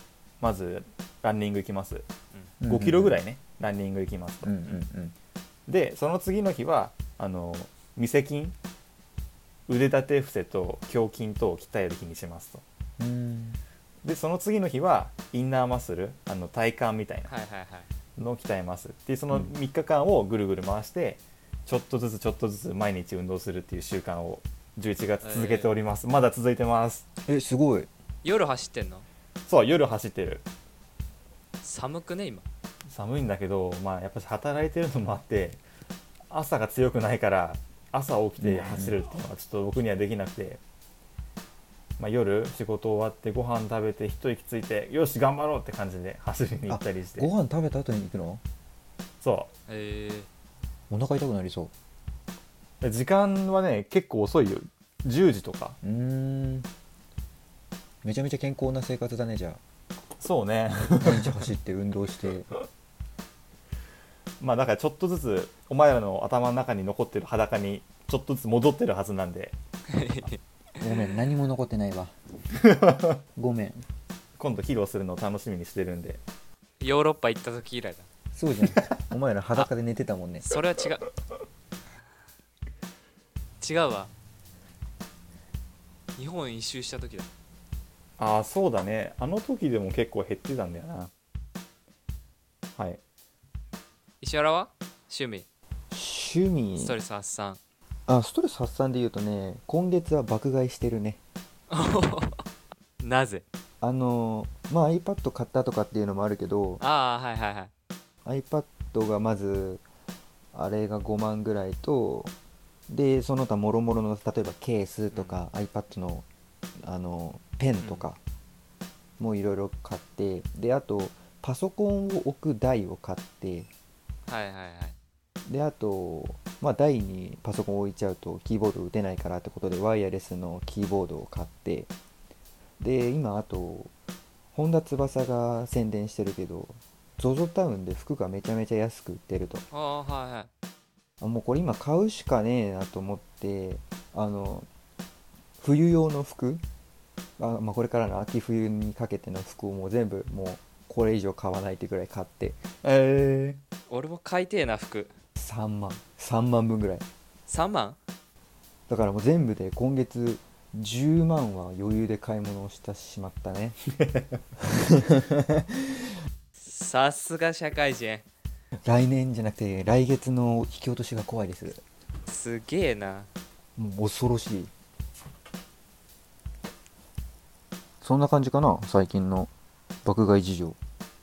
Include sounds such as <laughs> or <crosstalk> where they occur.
まずランニング行きます5キロぐらいね、ランニング行きますと、うんうんでその次の日はあの見せ筋腕立て伏せと胸筋とを鍛える日にしますとうんうんでその次の日はインナーマッスルあの体幹みたいなはいはいはいのを鍛えますでそのうん3日間をぐるぐる回してちょっとずつちょっとずつ毎日運動するっていう習慣を11月続けております、まだ続いてますえすごい夜走ってんのそう夜走ってる寒くね今寒いんだけどまあやっぱし働いてるのもあって朝が強くないから朝起きて走るっていうのはちょっと僕にはできなくて、まあ、夜仕事終わってご飯食べて一息ついてよし頑張ろうって感じで走りに行ったりしてご飯食べた後に行くのそえー、お腹痛くなりそう時間はね結構遅いよ10時とかううーんめちゃめちゃ健康な生活だねじゃそうね <laughs> あ毎日走って運動してまあだからちょっとずつお前らの頭の中に残ってる裸にちょっとずつ戻ってるはずなんでごめん何も残ってない <laughs> わごめん今度披露するのを楽しみにしてるんでヨーロッパ行った時以来だそうじゃん <laughs> お前ら裸で寝てたもんねそれは違う違うわ日本一周した時だああそうだねあの時でも結構減ってたんだよなはい石原は趣味趣味ストレス発散あストレス発散で言うとね今月は爆買いしてるねなぜあのまあ iPad 買ったとかっていうのもあるけどああはいはいはい iPad がまずあれが5万ぐらいとでその他もろもろの例えばケースとか、iPad のあのペンとかもいろいろ買ってであとパソコンを置く台を買ってはいはいはいであと、まあ、台にパソコン置いちゃうとキーボード打てないからってことでワイヤレスのキーボードを買ってで今あと本田翼が宣伝してるけど ZOZO タウンで服がめちゃめちゃ安く売ってるとああはいはいあもうこれ今買うしかねえなと思ってあの冬用の服あ、まあ、これからの秋冬にかけての服をもう全部もうこれ以上買わないってぐらい買ってえ俺も買いてえな服3万3万分ぐらい3万だからもう全部で今月10万は余裕で買い物をしてしまったねさすが社会人来年じゃなくて来月の引き落としが怖いですすげえなもう恐ろしいそんな感じかな最近の爆買い事情